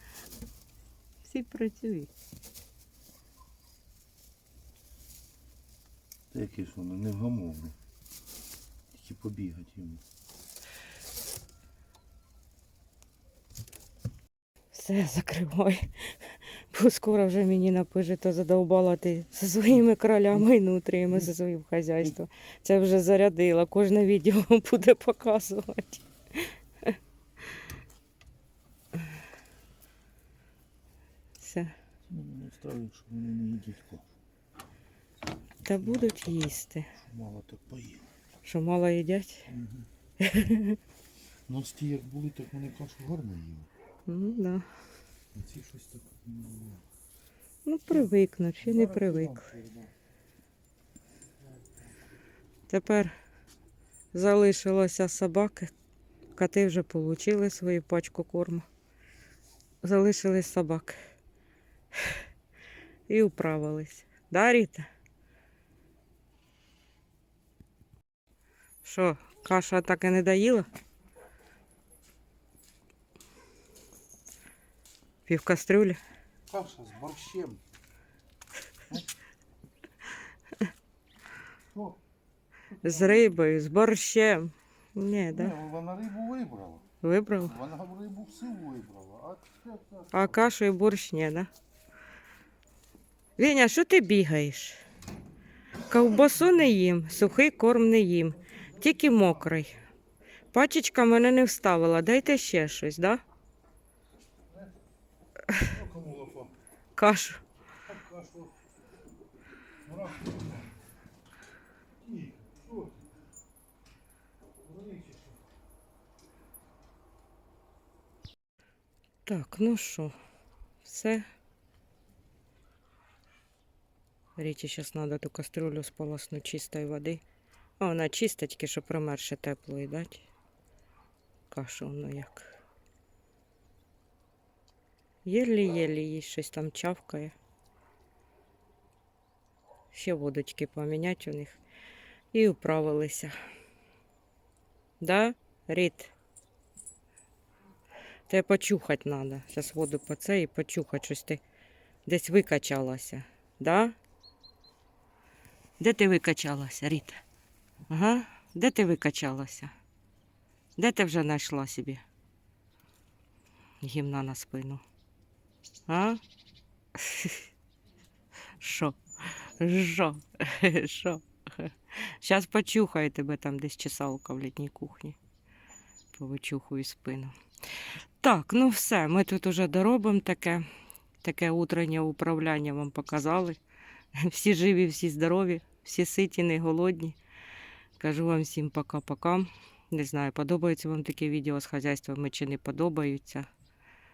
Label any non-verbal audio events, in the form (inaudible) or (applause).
Всі працюють. Та яке ж воно, невгамовне. Тільки побігати йому. Все, закривай. Бо скоро вже мені напише, то задовбала ти зі своїми кролями і нутріями, зі своїм хазяйством. Це вже зарядила, кожне відео (laughs) буде показувати. Все. Ну, не ставлю, що вони не їдять кашу. Та будуть їсти. Мало так поїли. Що мало їдять? Ну, з ті як були, так вони кашу гарно їли. Ну, да. А ці щось так не було. ну привикнуть, ще не привик. Тепер залишилося собаки. Коти вже отримали свою пачку корму. Залишились собаки. (laughs) І управились. Да, Ріта? Що, каша так і не доїла? Пів кастрюлі? Каша з борщем. Що? (laughs) З рибою, з борщем. Ні, да? Не, вона рибу вибрала. Вибрав. Вона рибу всю вибрала. А. А кашу і борщ ні, да? Віня, що ти бігаєш? Ковбасу не їм, сухий корм не їм, тільки мокрий. Пачечка мене не вставила, дайте ще щось, да? Кашу. Так, ну що, все. Річі зараз треба ту кастрюлю сполоснути чистої води. А вона чиста, тільки що промерше теплої дати. Кашу воно як. Єлі-єлі їй щось там чавкає. Ще водочки поміняти у них. І управилися. Да, Рід? Тебе почухати треба. Зараз воду по це і почухати щось ти десь викачалася. Да? Де ти викачалася, Ріта? Ага. Де ти викачалася? Де ти вже знайшла собі? Гімна на спину. А? Що? Що? Що? Зараз почухаю тебе там десь чесалка в літній кухні. Повичухую спину. Так, ну все, ми тут уже доробимо таке. Таке утреннє управляння вам показали. Всі живі, всі здорові, всі ситі, не голодні. Кажу вам всім пока-пока. Не знаю, подобаються вам такі відео з хазяйствами чи не подобаються.